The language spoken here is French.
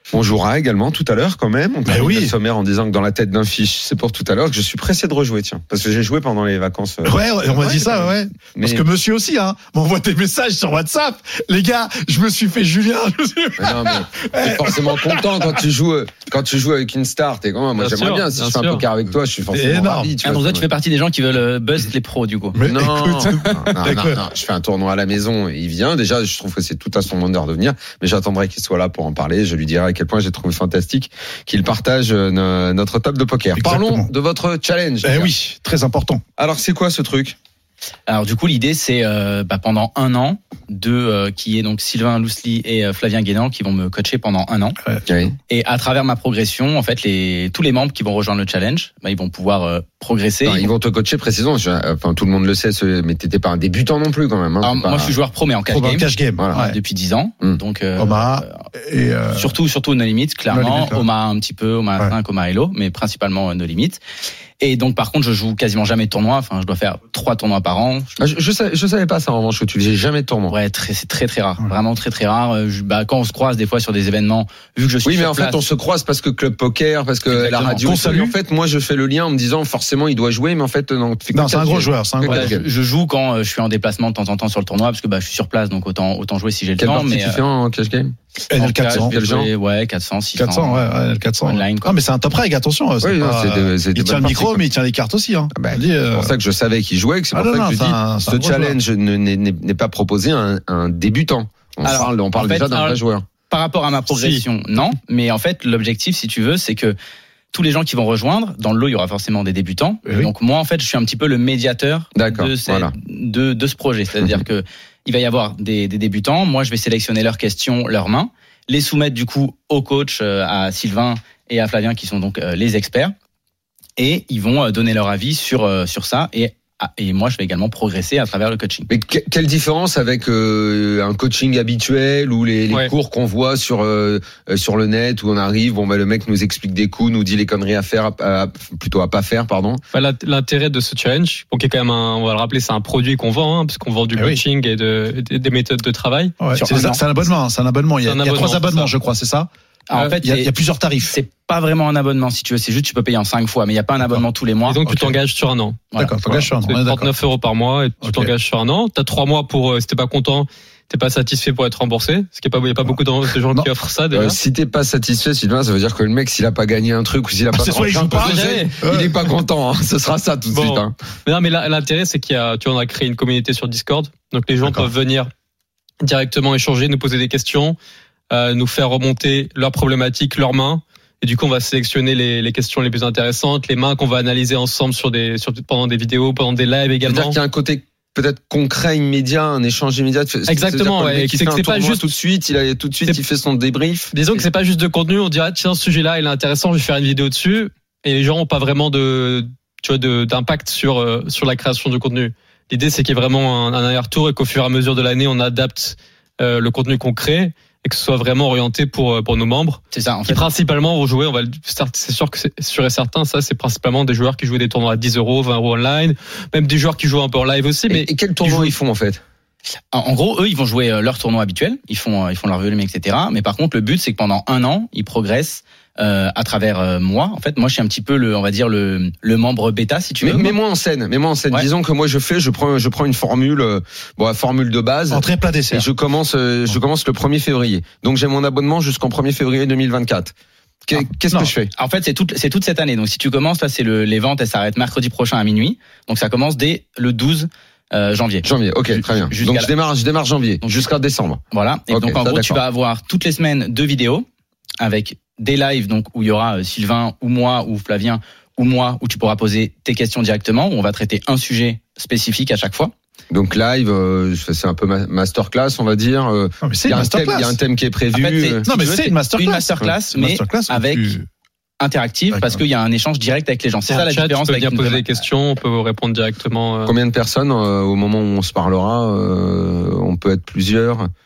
On jouera également tout à l'heure quand même. On termine Bah oui. le sommaire en disant que dans la tête d'un fiche, c'est pour tout à l'heure que je suis pressé de rejouer, tiens. Parce que j'ai joué pendant les vacances. euh, Ouais, ouais, on m'a Ouais, dit c'est ça, ouais. mais- Parce que monsieur aussi, hein, m'envoie des messages sur WhatsApp. Les gars, je me suis fait Julien. Je me suis... Mais non, mais t'es forcément content quand tu joues, euh, quand tu joues avec une star. T'es quand même, moi Bien j'aimerais sûr, bien. Si bien je fais un sûr. poker avec toi, je suis forcément énorme. ravi. Tu Ah, vois, donc toi, ça tu me- fais partie des gens qui veulent euh, bust les pros, du coup. Mais non, écoute, non, non, écoute. non, je fais un tournoi à la maison et il vient. Déjà, je trouve que c'est tout à son honneur de venir, mais j'attendrai qu'il soit là pour en parler. Je lui dirai à quel point j'ai trouvé fantastique qu'il partage euh, no- notre table de poker. Exactement. Parlons de votre challenge. eh oui, très important. Alors, c'est quoi ce truc Alors du coup l'idée c'est euh, bah, pendant un an de euh, qui est donc Sylvain Lousli et euh, Flavien Guénan qui vont me coacher pendant un an Oui. et à travers ma progression en fait les tous les membres qui vont rejoindre le challenge bah, ils vont pouvoir euh, progresser. Non, Ils ils vont te coacher précisément. Je- Enfin, tout le monde le sait, ce- mais t'étais pas un débutant non plus quand même. hein. Alors, C'est pas- Ah, moi je suis joueur pro mais en cash Trop dans le game cash game. Voilà. ouais. depuis 10 ans Mm. donc euh, Omaha et euh, Surtout, surtout No Limit, No clairement. Limit, ouais. Oma un petit peu, Oma Ouais. 5, Oma Hello, mais principalement euh, No Limit. Et donc, par contre, je joue quasiment jamais de tournoi. Enfin, je dois faire trois tournois par an. Ah, je, je savais, je savais pas ça en revanche que tu faisais jamais de tournoi. Ouais, très, c'est très très rare, vraiment très très rare. Euh, je- bah, quand on se croise des fois sur des événements, vu que je suis Oui, mais sur en place, fait, on se croise parce que club poker, parce que Exactement. la radio. Qu'on et tout. salue. En fait, moi, je fais le lien en me disant forcément, il doit jouer, mais en fait, non. tu fais que non, c'est un cash gros game. joueur, c'est un Que gros voilà, cash je, game. je joue quand euh, je suis en déplacement de temps en temps sur le tournoi parce que bah, je suis sur place, donc autant autant jouer si j'ai le Quelle temps. partie Mais tu fais en cash game euh, en NL 400. cas, je vais Quel jouer, ouais, 400, 600. 400, ouais, ouais, 400. Online, quoi. Non, mais c'est un top reg, attention. c'est Oui, non, pas, c'est de- c'est de il tient bonnes le micro, parties, mais il tient les cartes aussi. Hein. Ah bah, On dit, C'est euh, pour ça que je savais qu'il jouait, que c'est pour Ah non, ça non, que je c'est un- dis c'est un ce gros challenge ne- n'est n'est- n'est pas proposé à un, un débutant. On Alors, parle, on parle en fait, déjà d'un alors- vrai joueur. Par rapport à ma progression, non. Mais en fait, l'objectif, si tu veux, c'est que tous les gens qui vont rejoindre, dans le lot, il y aura forcément des débutants. Oui, oui. Donc moi, en fait, je suis un petit peu le médiateur D'accord, de, ces- voilà. de, de ce projet. C'est-à-dire que il va y avoir des, des débutants. Moi, je vais sélectionner leurs questions, leurs mains, les soumettre du coup au coach, euh, à Sylvain et à Flavien, qui sont donc euh, les experts, et ils vont euh, donner leur avis sur euh, sur ça. Et ah, et moi, je vais également progresser à travers le coaching. Mais que- quelle différence avec euh, un coaching habituel ou les, les Ouais. cours qu'on voit sur euh, euh, sur le net où on arrive, bon bah le mec nous explique des coups, nous dit les conneries à faire, à- à- plutôt à pas faire, pardon. Bah, l'int- L'intérêt de ce challenge, bon, qui est quand même un, on va le rappeler, c'est un produit qu'on vend, hein, parce qu'on vend du Eh oui. coaching et de, des- des méthodes de travail. ouais, sur c'est un ça, an. c'est un abonnement. hein, C'est un abonnement. Il y a, C'est un il y a abonnement, trois abonnements, c'est ça. je crois, c'est ça Alors, Ah, en fait, il, Euh, y a, il y a c'est- plusieurs tarifs. c'est pas vraiment un abonnement si tu veux, c'est juste tu peux payer en cinq fois, mais il n'y a pas un abonnement tous les mois. et donc, ok. tu t'engages sur un an. Voilà. D'accord, faut que je sois un, C'est on est d'accord. 39 euros par mois et tu Ok. t'engages sur un an. Tu as trois mois pour, euh, si t'es pas content, t'es pas satisfait pour être remboursé. Ce qui est pas, il n'y a pas beaucoup de de gens Non. qui offrent ça déjà. Euh, si t'es pas satisfait, Sylvain, ça veut dire que le mec, s'il a pas gagné un truc ou s'il a Ah, pas c'est de soit il requin, joue pas, parce que jamais. il est pas content. hein. Ce sera ça tout de Bon. suite. hein. Mais non, mais là, l'intérêt, c'est qu'il y a, tu vois, on a créé une communauté sur Discord. Donc, les gens D'accord. peuvent venir directement échanger, nous poser des questions, euh, nous faire remonter leurs problématiques, leurs mains. Et du coup, on va sélectionner les, les questions les plus intéressantes, les mains qu'on va analyser ensemble sur des, sur, pendant des vidéos, pendant des lives C'est-à-dire également. qu'il y a un côté peut-être concret, immédiat, un échange immédiat. C'est- Exactement, c'est-à-dire que le ouais, mec, il c'est fait que un c'est pas tournoi juste- tout de suite. Il a tout de suite, C'est- il fait son débrief. Disons que c'est pas juste de contenu. On dit, ah, tiens, ce sujet-là, il est intéressant, je vais faire une vidéo dessus. Et les gens n'ont pas vraiment de, tu vois, de- d'impact sur, euh, sur la création de contenu. L'idée, c'est qu'il y ait vraiment un, un arrière-tour et qu'au fur et à mesure de l'année, on adapte euh, le contenu qu'on crée et que ce soit vraiment orienté pour, euh, pour nos membres. C'est ça, en Qui fait. principalement vont jouer, on va le- c'est sûr que c'est sûr et certain, ça, c'est principalement des joueurs qui jouent des tournois à 10 euros, 20 euros online, même des joueurs qui jouent un peu en live aussi, mais Et, et quel tournoi ils font en fait En, en gros, eux, ils vont jouer euh, leur tournoi habituel, ils font, euh, ils font leur volume, etc. Mais par contre, le but, c'est que pendant un an, ils progressent euh, à travers euh, moi. En fait, moi, je suis un petit peu le, on va dire le, le membre bêta, si tu mais, veux. mais moi en scène, mais moi en scène. Ouais. Disons que moi je fais, je prends, je prends une formule, euh, bon, la formule de base. Entrée Et plat dessert. je commence, euh, je commence le 1er février. Donc j'ai mon abonnement jusqu'en 1er février 2024. Qu'est- Ah, Qu'est-ce non. que je fais En fait, c'est toute, c'est toute cette année. Donc, si tu commences là, c'est le, les ventes, elles s'arrêtent mercredi prochain à minuit. Donc, ça commence dès le 12 euh, janvier. Janvier, ok, très bien. Jusqu'à Donc la- je démarre, je démarre janvier, Donc- jusqu'à décembre. Voilà. Et Ok, donc, en ça, gros, tu d'accord. vas avoir toutes les semaines deux vidéos avec des lives, donc, où il y aura euh, Sylvain ou moi ou Flavien ou moi, où tu pourras poser tes questions directement, où on va traiter un sujet spécifique à chaque fois. Donc live, euh, c'est un peu ma- masterclass, on va dire. euh, Non, mais c'est Il y, une a un thème- masterclass. il y a un thème qui est prévu. En fait, c'est- euh, Non, mais si tu veux, c'est c'est une masterclass. une masterclass, C'est une mais masterclass où avec- tu- Interactive, parce D'accord. qu'il y a un échange direct avec les gens. C'est Sur ça la le chat, différence tu peux avec venir une poser des demande. questions, on peut vous répondre directement. euh, Combien de personnes euh, au moment où on se parlera euh, On peut être plusieurs.